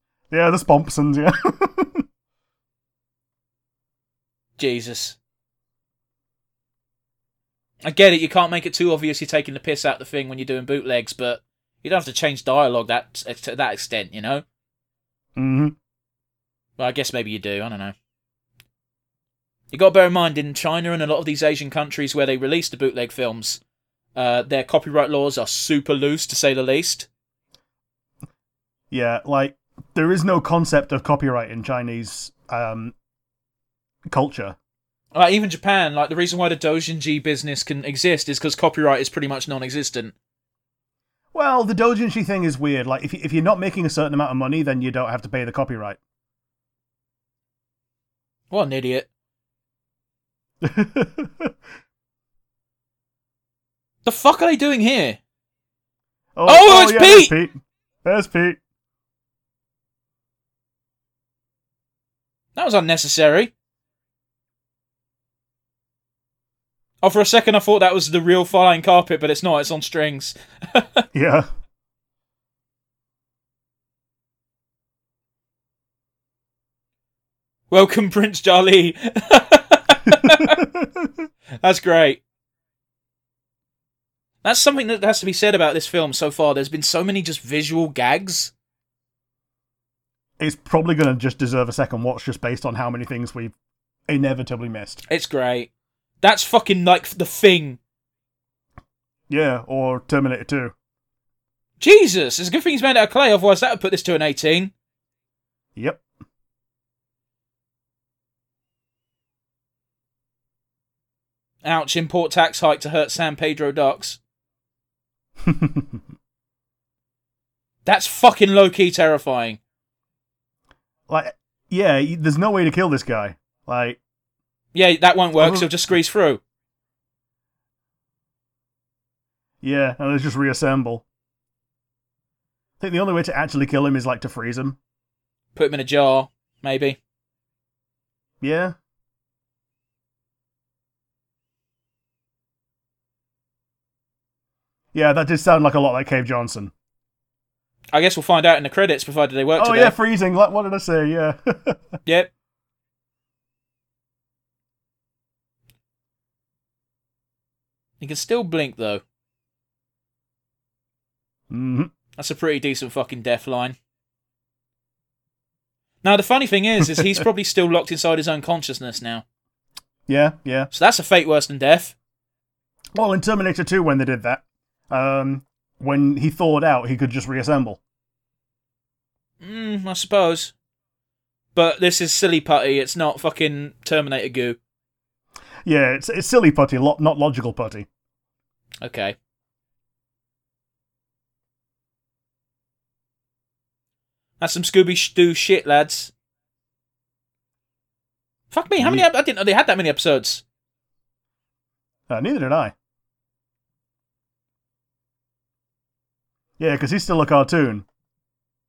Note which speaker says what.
Speaker 1: yeah, the Spompsons, yeah.
Speaker 2: Jesus. I get it, you can't make it too obvious you're taking the piss out of the thing when you're doing bootlegs, but you don't have to change dialogue that to that extent, you know?
Speaker 1: hmm
Speaker 2: Well, I guess maybe you do, I don't know. You gotta bear in mind, in China and a lot of these Asian countries where they release the bootleg films, uh, their copyright laws are super loose, to say the least.
Speaker 1: Yeah, like, there is no concept of copyright in Chinese um, culture.
Speaker 2: Like, even Japan, like, the reason why the doujinshi business can exist is because copyright is pretty much non existent.
Speaker 1: Well, the doujinshi thing is weird. Like, if you- if you're not making a certain amount of money, then you don't have to pay the copyright.
Speaker 2: What an idiot. Oh, The fuck are they doing here?
Speaker 1: Oh,
Speaker 2: it's Pete!
Speaker 1: There's Pete. There's Pete.
Speaker 2: That was unnecessary. Oh, for a second I thought that was the real flying carpet, but it's not. It's on strings.
Speaker 1: Yeah.
Speaker 2: Welcome, Prince Jali. That's great. That's something that has to be said about this film so far. There's been so many just visual gags.
Speaker 1: it's probably going to just deserve a second watch just based on how many things we've inevitably missed.
Speaker 2: It's great. That's fucking like the thing.
Speaker 1: Yeah, or Terminator 2.
Speaker 2: Jesus, it's a good thing he's made out of clay, otherwise that would put this to an 18.
Speaker 1: Yep.
Speaker 2: Ouch, import tax hike to hurt San Pedro ducks. That's fucking low key terrifying.
Speaker 1: Like, yeah, y- there's no way to kill this guy. Like,
Speaker 2: Yeah, that won't work,
Speaker 1: Oh.
Speaker 2: so he'll just squeeze through.
Speaker 1: yeah, and let's just reassemble. I think the only way to actually kill him is like to freeze him.
Speaker 2: Put him in a jar, maybe.
Speaker 1: Yeah. Yeah, that did sound like a lot like Cave Johnson.
Speaker 2: I guess we'll find out in the credits, provided they work
Speaker 1: Oh
Speaker 2: today.
Speaker 1: yeah, freezing. Like, what did I say? Yeah.
Speaker 2: Yep. He can still blink though.
Speaker 1: hmm
Speaker 2: That's a pretty decent fucking death line. Now the funny thing is, is he's probably still locked inside his own consciousness now.
Speaker 1: Yeah, yeah.
Speaker 2: So that's a fate worse than death.
Speaker 1: Well, in Terminator 2, when they did that, um, when he thawed out, he could just reassemble.
Speaker 2: Mm, I suppose. But this is silly putty. It's not fucking Terminator goo.
Speaker 1: Yeah, it's it's silly putty, lo- not logical putty.
Speaker 2: Okay. That's some Scooby Doo shit, lads. Fuck me, how many?
Speaker 1: Yeah.
Speaker 2: ep- I didn't know they had that many episodes.
Speaker 1: Uh, neither did I. Yeah, because he's still a cartoon.